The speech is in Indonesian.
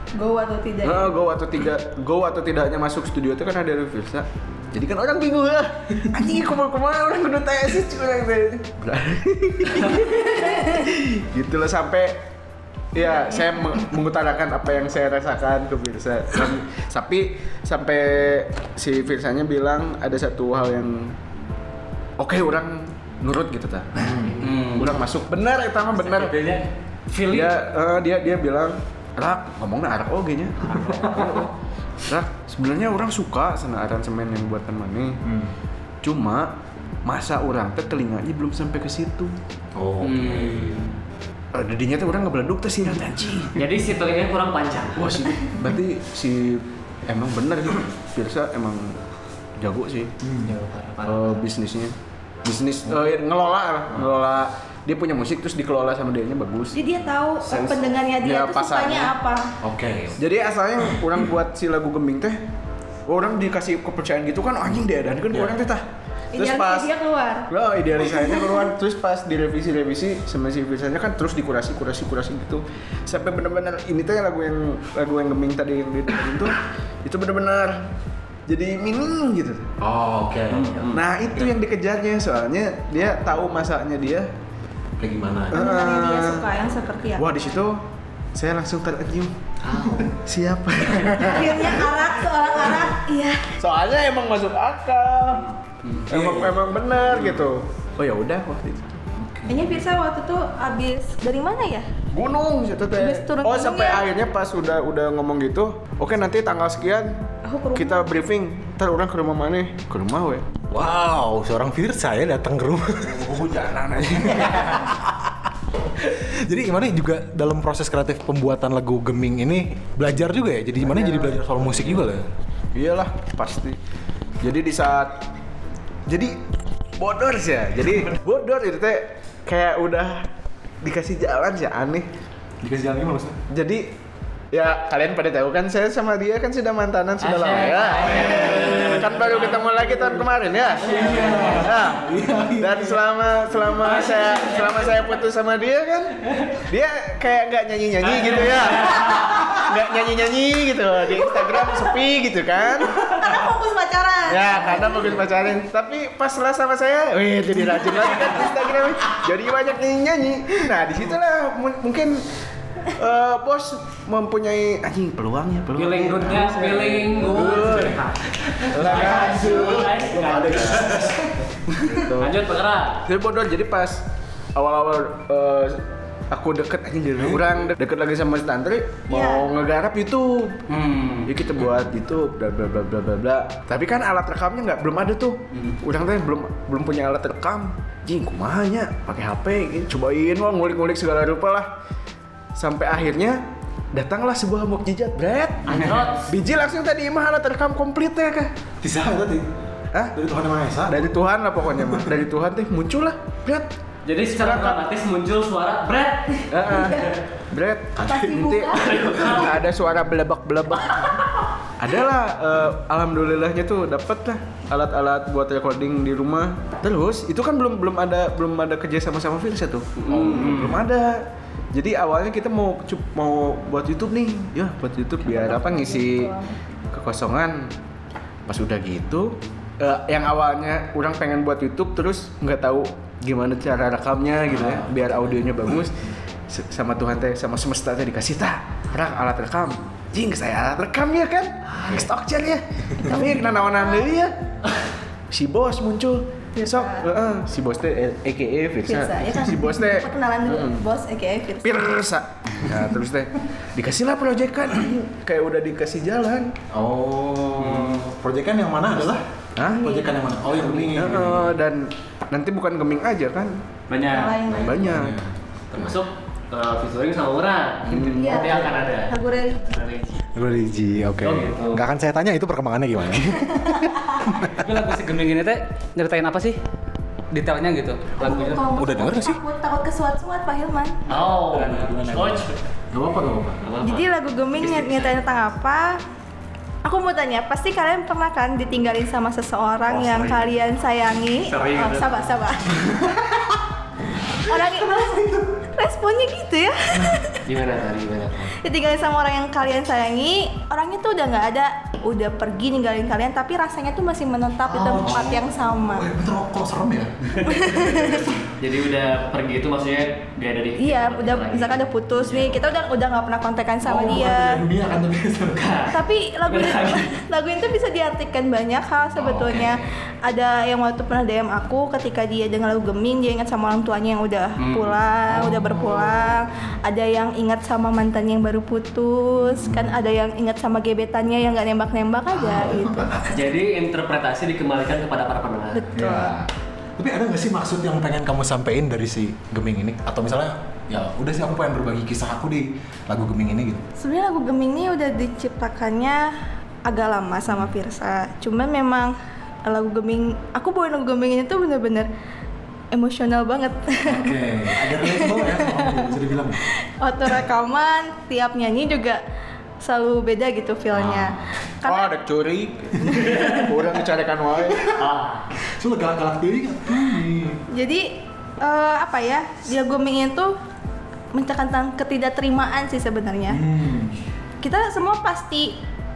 Go atau tidak. Nah, go atau tidak go atau tidaknya masuk studio itu kan ada di Firsa jadi kan orang bingung lah anjing ke mana ke mana? Orang kudu tesis curang teh gitu lah sampai ya saya meng- mengutarakan apa yang saya rasakan ke Firsa Dan- tapi sampai si Firsanya bilang ada satu hal yang oke orang nurut gitu ta Hmm. orang masuk. Benar itu mah benar. Feeling? Dia eh, dia dia bilang rak ngomongnya arak oge nya rak sebenarnya orang suka sama aransemen yang buatan mana cuma masa orang teh telinganya belum sampai ke situ. Oh. Hmm. Eh, dedinya tuh orang ngebeleduk tuh sih anjing. Jadi si telinganya kurang panjang. Wah sih, berarti si emang bener gitu. Pirsa emang jago sih. Eh, bisnisnya. Bisnis eh, ngelola lah, ngelola dia punya musik terus dikelola sama dia bagus. Jadi dia tahu Sense- pendengarnya dia ya, tuh pasarnya. sukanya apa. Oke. Jadi asalnya orang buat si lagu Geming teh orang dikasih kepercayaan gitu kan anjing deh dan kan orang teh tah. Terus pas dia keluar. Lo idealisasinya keluar terus pas direvisi-revisi sama si Virsanya kan terus dikurasi kurasi kurasi gitu sampai benar-benar ini tuh lagu yang lagu yang geming tadi yang didengerin tuh itu benar-benar jadi mini gitu. Oh, oke. Nah itu yang dikejarnya soalnya dia tahu masanya dia. Kayak gimana? Pendengarnya dia Eh, suka yang seperti apa. Wah di situ saya langsung tersenyum. Siapa? Akhirnya arak seorang arak, iya. Soalnya emang masuk akal. Emang emang bener gitu. Oh ya udah waktu itu. Kayaknya Firsa waktu itu abis dari mana ya? Gunung situ teh. Turun Oh gunung sampai ya? akhirnya pas udah udah ngomong gitu, oke nanti tanggal sekian Aku ke rumah. kita briefing. Ntar orang ke rumah mana? Ke rumah we. Wow, seorang Firsa ya datang ke rumah. Hujanan aja. jadi gimana juga dalam proses kreatif pembuatan lagu Geming ini belajar juga ya? Jadi gimana jadi belajar soal musik juga lah? Iyalah pasti. Jadi di saat jadi bodor sih ya. Jadi bodor itu teh kayak udah dikasih jalan sih aneh. Dikasih jalan gimana maksudnya? Jadi ya kalian pada tahu kan saya sama dia kan sudah mantanan sudah lama ya. Kan baru ketemu lagi tahun kemarin ya. Nah, dan selama selama saya selama saya putus sama dia kan dia kayak nggak nyanyi nyanyi gitu ya. Nggak nyanyi nyanyi gitu di Instagram sepi gitu kan. Karena fokus pacaran. Ya karena bagus pacaran. Tapi pas setelah sama saya, wih jadi rajin lagi kan Instagram. Jadi banyak nyanyi nyanyi. Nah di situlah mu- mungkin eh, bos mempunyai anjing peluangnya peluang. Feeling goodnya, feeling good. Lanjut Pak Kera. Jadi bodoh jadi pas awal-awal eh, aku deket anjing dari orang deket lagi sama si Tantri mau Iya. ngegarap YouTube. Hmm. Jadi kita buat YouTube bla bla bla bla bla bla. Tapi kan alat rekamnya nggak belum ada tuh. Orang teh belum belum punya alat rekam. Jing, kumahanya pakai HP gitu. Cobain wah ngulik-ngulik segala rupa lah. Sampai akhirnya datanglah sebuah mukjizat, Brad. Anjrot. Biji langsung tadi mah alat rekam komplit ya kah? Di sana tadi. Hah? Dari Tuhan Yang Maha Esa. Dari Tuhan lah pokoknya mah. Dari Tuhan teh muncul lah, Brad. Jadi secara otomatis muncul suara Brad. Heeh. Brad, Pasti nanti ada suara belebak-belebak. Adalah eh, alhamdulillahnya tuh dapet lah alat-alat buat recording di rumah. Terus itu kan belum belum ada belum ada kerja sama sama Firsa tuh. Belum ada. Jadi awalnya kita mau mau buat YouTube nih, ya buat YouTube biar apa ngisi kekosongan. Pas udah gitu, eh, yang awalnya orang pengen buat YouTube terus nggak tahu gimana cara rekamnya gitu ya, biar audionya bagus. Sama Tuhan teh, sama semesta teh dikasih tah, rak alat rekam. Jing, saya alat rekam ya kan, jar ya. Tapi kenanawanan deui ya. Si bos muncul, sok, heeh, si bos teh eh, AKA Firsa. Firsa, ya kan? Si bos teh Perkenalan dulu, bos aka Firsa. Pirsa. Nah, terus teh dikasih lah proyek kan, kayak udah dikasih jalan. Oh, proyekan yang mana adalah? Hah? Proyekan yang mana? Oh, yang Geming. Heeh, dan nanti bukan geming aja kan, Banyak. Lain. banyak. Termasuk uh, featuring sama orang. Iya. Nanti akan ada. Lagu religi. Religi, oke. Oh, gitu. Nggak akan saya tanya itu perkembangannya gimana. Tapi lagu si Geming ini teh nyeritain apa sih? Detailnya gitu. Lagunya. Kalau Udah denger sih? Takut, takut kesuat-suat Pak Hilman. Oh, Gimana? coach. Gak apa-apa, gak apa-apa. Jadi lagu Geming ny- nyeritain tentang apa? Aku mau tanya, pasti kalian pernah kan ditinggalin sama seseorang Oh, yang sering. kalian sayangi? Sering, Oh, sabar, sabar. Orang itu responnya gitu ya. Gimana tadi? Gimana? ditinggalin sama orang yang kalian sayangi, orangnya tuh udah nggak ada, udah pergi ninggalin kalian, tapi rasanya tuh masih menetap di tempat yang sama. Oh, betul kok serem ya? Jadi udah pergi itu maksudnya gak ada di Iya, udah lagi. misalkan udah putus nih, kita udah udah nggak pernah kontekan sama Oh, dia. dunia kan tapi Tapi lagu ini, lagu itu bisa diartikan banyak hal sebetulnya. Ada yang waktu pernah DM aku ketika dia dengar lagu Geming, dia ingat sama orang tuanya yang udah Hmm. pulang, udah berpulang. Ada yang ingat sama mantannya yang baru putus, kan ada yang ingat sama gebetannya yang nggak nembak-nembak aja gitu. Jadi interpretasi dikembalikan kepada para pendengar. Betul. Ya. Tapi ada nggak sih maksud yang pengen kamu sampein dari si Geming ini? Atau misalnya ya udah sih aku pengen berbagi kisah aku di lagu Geming ini gitu. Sebenarnya lagu Geming ini udah diciptakannya agak lama sama Virsa. Cuman memang lagu Geming, aku bawain lagu Geming ini tuh bener-bener emosional banget. Oke, ada relatable ya bisa dibilang. Waktu rekaman, tiap nyanyi juga selalu beda gitu feelnya. Oh, Karena ada curi. Kurang dicarikan wae. So galak-galak diri kan? jadi eh, apa ya? Dia Geming itu menceritakan tentang ketidakterimaan sih sebenarnya. Hmm. Kita semua pasti